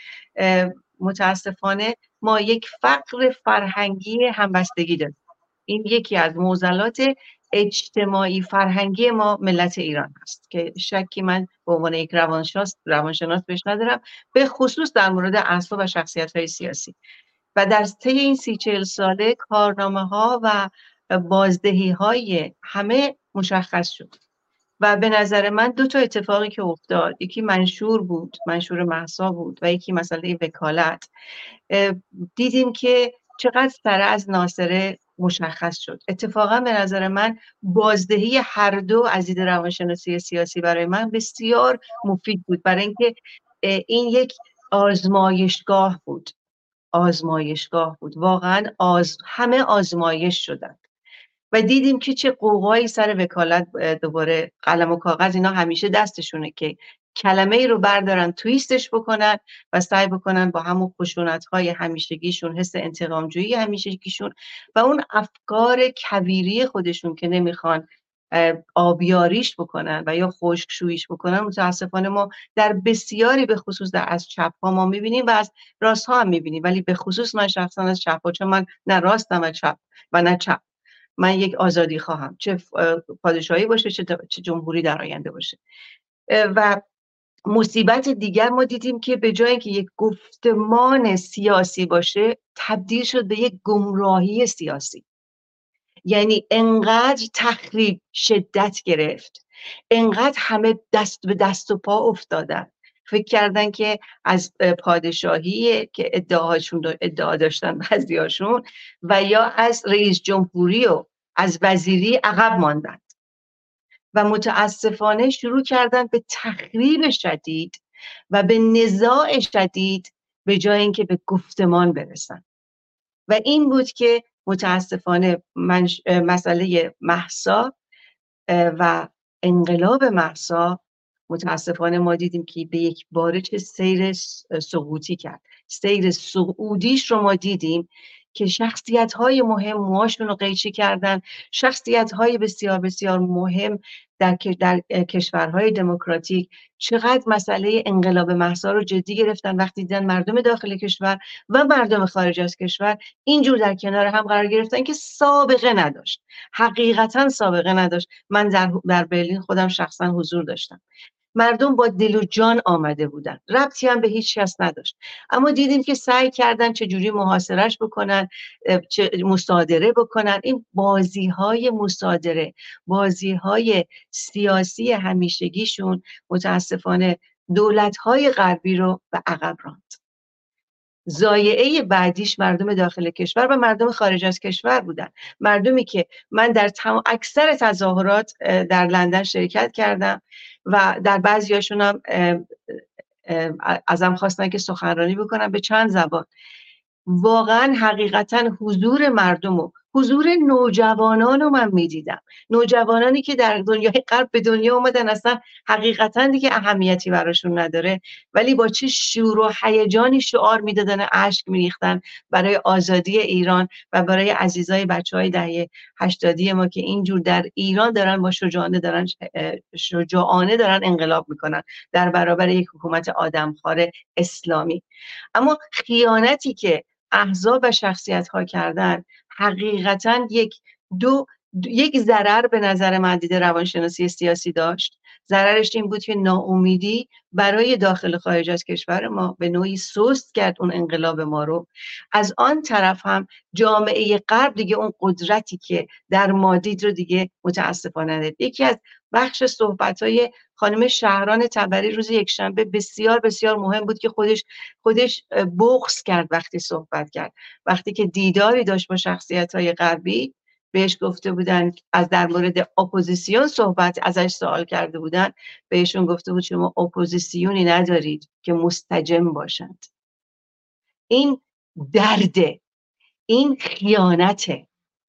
متاسفانه ما یک فقر فرهنگی همبستگی داریم. این یکی از موزلات اجتماعی فرهنگی ما ملت ایران هست که شکی من به عنوان یک روانشناس روانشناس بهش ندارم به خصوص در مورد اعصاب و شخصیت های سیاسی. و در طی این سی چهل ساله کارنامه ها و بازدهی های همه مشخص شد. و به نظر من دو تا اتفاقی که افتاد یکی منشور بود منشور محسا بود و یکی مسئله وکالت. دیدیم که چقدر سر از ناصره مشخص شد. اتفاقا به نظر من بازدهی هر دو از دید روانشناسی سیاسی برای من بسیار مفید بود. برای اینکه این یک آزمایشگاه بود. آزمایشگاه بود. واقعا آز... همه آزمایش شدن و دیدیم که چه قوقایی سر وکالت دوباره قلم و کاغذ اینا همیشه دستشونه که کلمه ای رو بردارن تویستش بکنن و سعی بکنن با همون خشونت های همیشگیشون حس انتقامجویی همیشگیشون و اون افکار کویری خودشون که نمی‌خوان آبیاریش بکنن و یا خشکشوییش بکنن متاسفانه ما در بسیاری به خصوص در از چپ ها ما می‌بینیم و از راست ها هم می‌بینیم. ولی به خصوص من شخصا از چپ ها چون من نه راستم و چپ و نه چپ. من یک آزادی خواهم. چه پادشاهی باشه چه, چه جمهوری در آینده باشه. و مصیبت دیگر ما دیدیم که به جای اینکه یک گفتمان سیاسی باشه تبدیل شد به یک گمراهی سیاسی. یعنی انقدر تخریب شدت گرفت انقدر همه دست به دست و پا افتادن. فکر کردن که از پادشاهی که ادعاهاشون ادعا داشتن بعضیاشون و یا از رئیس جمهوری و از وزیری عقب ماندن. و متاسفانه شروع کردن به تخریب شدید و به نزاع شدید به جای اینکه به گفتمان برسن. و این بود که متاسفانه مسئله محسا و انقلاب محسا متاسفانه ما دیدیم که به یک باره چه سیر سقوطی کرد. سیر سعودیش رو ما دیدیم که شخصیت های مهم موهاشون رو قیچی کردن. شخصیت های بسیار بسیار مهم در, در کشورهای دموکراتیک چقدر مسئله انقلاب محسا رو جدی گرفتن وقتی دیدن مردم داخل کشور و مردم خارج از کشور اینجور در کنار هم قرار گرفتن که سابقه نداشت. حقیقتا سابقه نداشت. من در, در برلین خودم شخصا حضور داشتم. مردم با دل و جان آمده بودن. ربطی هم به هیچ کس نداشت. اما دیدیم که سعی کردن چجوری محاصرش بکنن چه مصادره بکنن. این بازی های مصادره بازی های سیاسی همیشگیشون متاسفانه دولت های غربی رو به عقب راند. زایعه بعدیش مردم داخل کشور و مردم خارج از کشور بودن. مردمی که من در تمام اکثر تظاهرات در لندن شرکت کردم و در بعضیاشون هم ازم خواستن که سخنرانی بکنم به چند زبان. واقعا حقیقتا حضور مردم و حضور نوجوانان رو من می‌دیدم. نوجوانانی که در دنیای غرب به دنیا اومدن اصلا حقیقتا دیگه اهمیتی براشون نداره. ولی با چه شور و هیجانی شعار می‌دادن اشک میریختن برای آزادی ایران و برای عزیزای بچه های دهه هشتادی ما که اینجور در ایران دارن با شجاعانه دارن شجاعانه دارن انقلاب می‌کنن در برابر یک حکومت آدمخوار اسلامی. اما خیانتی که احزاب و شخصیت ها کردن حقیقتا یک دو یک ضرر به نظر من دید روانشناسی سیاسی داشت. ضررش این بود که ناامیدی برای داخل خارج از کشور ما به نوعی سست کرد اون انقلاب ما رو. از آن طرف هم جامعه غرب دیگه اون قدرتی که در مادید رو دیگه متاسفانه ندید. یکی از بخش صحبت های خانم شهران تبری روز یکشنبه بسیار بسیار مهم بود که خودش خودش بغض کرد وقتی صحبت کرد. وقتی که دیداری داشت با شخصیت های غربی بهش گفته بودن از در مورد اپوزیسیون صحبت ازش سوال کرده بودن. بهشون گفته بود شما اپوزیسیونی ندارید که مستجم باشند. این درده این خیانته